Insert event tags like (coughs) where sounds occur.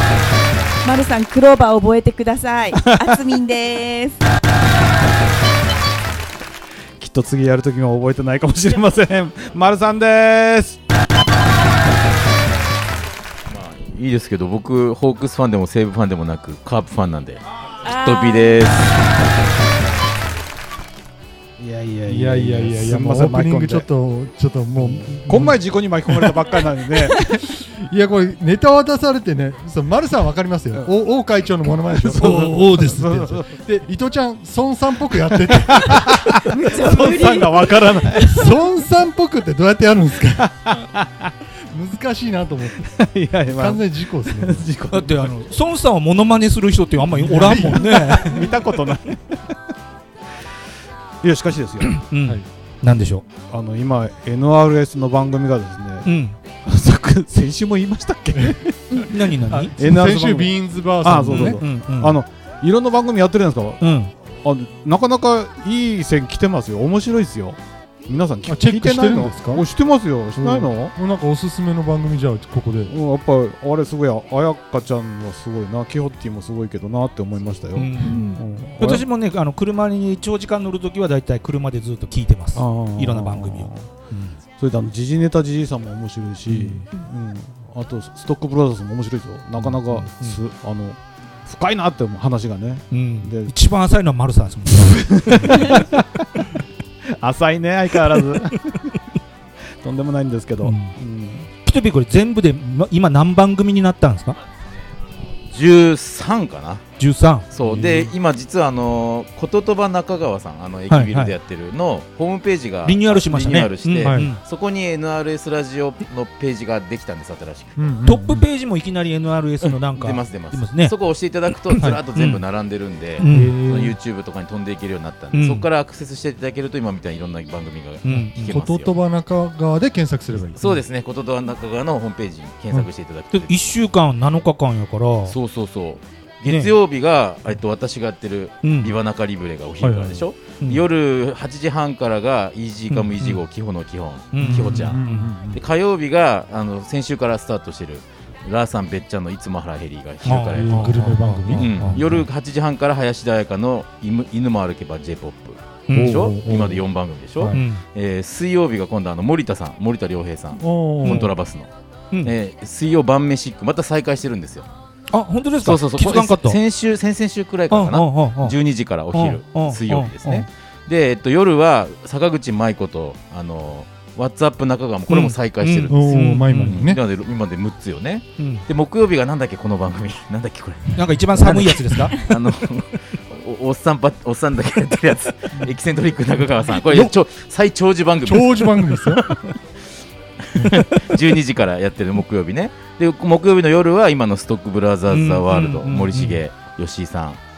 まるさんクローバー覚えてください。あつみんです。きっと次やる時も覚えてないかもしれません (laughs) 丸さんですいいですけど僕ホークスファンでも西武ファンでもなくカープファンなんでトトピですいやいやいやいやいやいや、すもまうオせんープ巻きニン込んグでちょっと、ちょっともう、こん前事故に巻き込まれたばっかりなんでねいや、これ、ネタ渡されてね、そう丸さんわかりますよ、うお王会長のものまね (laughs) でしょ、おおですってそうそうで、伊藤ちゃん、孫さんっぽくや (laughs) ってて、孫さんがわからない孫さんっぽくってどうやってやるんですか、難しいなと思って、いやいや、まあ完全に事故ですね、事故だってあの孫さんはモノマネする人ってあんまりおらんも (laughs) んね、見たことないいやしかしですようんはいなんでしょ (coughs) あの今 NRS の番組がですねう、うん、昨先週も言いましたっけ何あ何先 NRS 週、番組ビーンズバーさんそのうそうねそ、んうんあのいろんな番組やってるじゃないですかうんあなかなかいい線来てますよ面白いですよ皆さん聞あチェック聞いないのしてるんですかおしてますよしてないの、もうなんかおすすめの番組じゃあ、ここで、うんやっぱあれすごいあやかちゃんはすごいなキホッティもすごいけどなって思いましたよ、ううんんあ私もねあの車に長時間乗るときはだいたい車でずっと聞いてます、ーいろんな番組をうんそれであの時事ネタじじいさんも面白いし、うんあとストックブラザーズも面白いですよなかなかす、あの深いなって思う話がねうんで一番浅いのは丸さんですもん (laughs) 浅いね相変わらずとんでもないんですけど、うんうんピトピこれ全部で、ま今何番組になったんですか13かな ?13 そうで今実はあの言葉中川さんあの駅ビルでやってるのホームページがリニューアルしましたねリニューアルして、うんはいうんそこに NRS ラジオのページができたんです新しくうんうんトップページもいきなり NRS のなんか、出ます出ます出ますねそこを押していただくとずらっと全部並んでるんで、うんその YouTube とかに飛んでいけるようになったんで、うんそこからアクセスしていただけると今みたいにいろんな番組がうん聞けますよ、言葉中川で検索すればいい。そうですね言葉中川のホームページに検索していただくとで1週間7日間やからそうそうそう月曜日が、えっと私がやってるう「ビんバナカリブレ」がお昼からでしょ、うん夜8時半からが「イージーカムイージー号基本の基本」うんキホちゃうんうんんうんで火曜日があの先週からスタートしてる「ラーさんべっちゃんのいつも腹ヘリ」が昼からやる、グルメ番組うん、夜8時半から林田彩香の犬「犬も歩けば j p o p うんでしょ、おうおうおう今で4番組でしょ、はうんえー水曜日が今度あの森田さん森田良平さんおコンートラバスの、うんえー水曜晩飯また再開してるんですよあ本当ですそかうそうそう気づかんかったこれ先週先々週くらいからかなうんうんうんうん12時からお昼うんうん水曜日ですねで、えっと、夜は坂口舞子とあのワッツアップ中川もこれも再開してるんですおよ、ーマイマイのね今まで今まで6つよねうん、で木曜日がなんだっけこの番組 (laughs) なんだっけこれなんか一番寒いやつです (laughs) かあのおおっさんパおっさんだけやってるやつエキセントリック中川さんこれちょ最長寿番組長寿番組ですよ12時からやってる木曜日ねで木曜日の夜は今のストックブラザーズ・ザ・ワールド、うんうんうんうん森重吉井さん